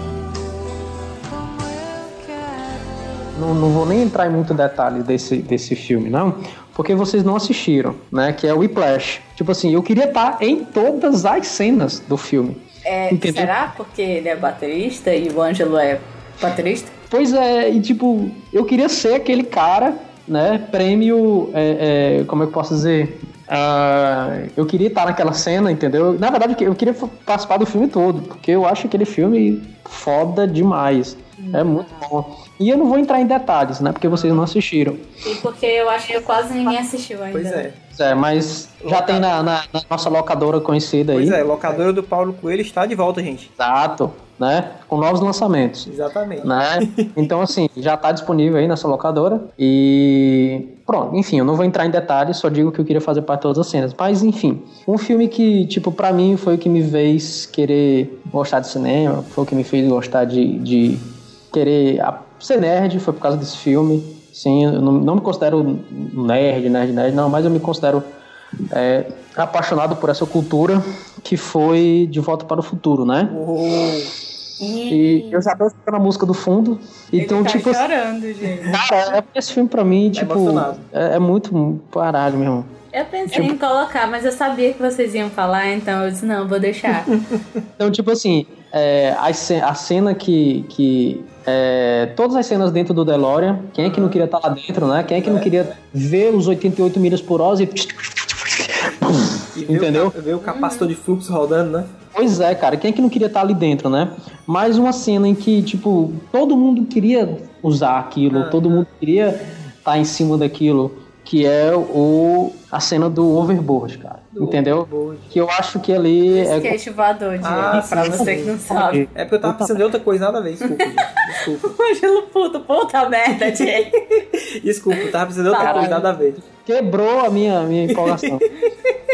Não, não vou nem entrar em muito detalhe desse, desse filme, não, porque vocês não assistiram, né? Que é o Whiplash. Tipo assim, eu queria estar em todas as cenas do filme. É, Entendeu? será porque ele é baterista e o Ângelo é baterista? Pois é, e tipo, eu queria ser aquele cara, né? Prêmio. é, é, como é que eu posso dizer? Ah, eu queria estar naquela cena, entendeu? Na verdade, eu queria participar do filme todo, porque eu acho aquele filme foda demais. É muito bom. E eu não vou entrar em detalhes, né? Porque vocês não assistiram. E porque eu acho que quase ninguém assistiu ainda. Pois é. Pois É, mas já tem na, na- na nossa locadora conhecida aí. Pois é, locadora do Paulo Coelho está de volta, gente. Exato, né? Com novos lançamentos. Exatamente. né? Então, assim, já tá disponível aí nessa locadora. E pronto, enfim, eu não vou entrar em detalhes, só digo que eu queria fazer parte de todas as cenas. Mas, enfim, um filme que, tipo, pra mim foi o que me fez querer gostar de cinema, foi o que me fez gostar de, de querer a- ser nerd, foi por causa desse filme. Sim, eu não, não me considero nerd, nerd, nerd, não, mas eu me considero é, apaixonado por essa cultura que foi De Volta para o Futuro, né? E eu já Tá tô escutando a música do fundo. Então, tá tipo, chorando, gente. cara, é porque esse filme pra mim, tipo, emocionado. é, é muito parado, meu irmão. Eu pensei em colocar, mas eu sabia que vocês iam falar, então eu disse, não, vou deixar. Então, tipo assim, é, a, ce- a cena que. que é, todas as cenas dentro do DeLorean, quem é que não queria estar lá dentro, né? Quem é que não queria ver os 88 milhas por hora e. E ver o Entendeu? ca- Ver o capacitor de fluxo rodando, né? Pois é, cara, quem é que não queria estar ali dentro, né? Mais uma cena em que, tipo, todo mundo queria usar aquilo, todo mundo queria estar em cima daquilo, que é o a cena do overboard, cara. entendeu? Que eu acho que ali é Skate voador, gente, Ah, pra sim, você sim. que não sabe. É porque eu tava pensando em outra coisa, nada a ver. Desculpa, gente. Desculpa. Ângelo puto, puta merda, gente. Desculpa, eu tava pensando em outra Caralho. coisa, nada a ver. quebrou a minha, minha empolgação.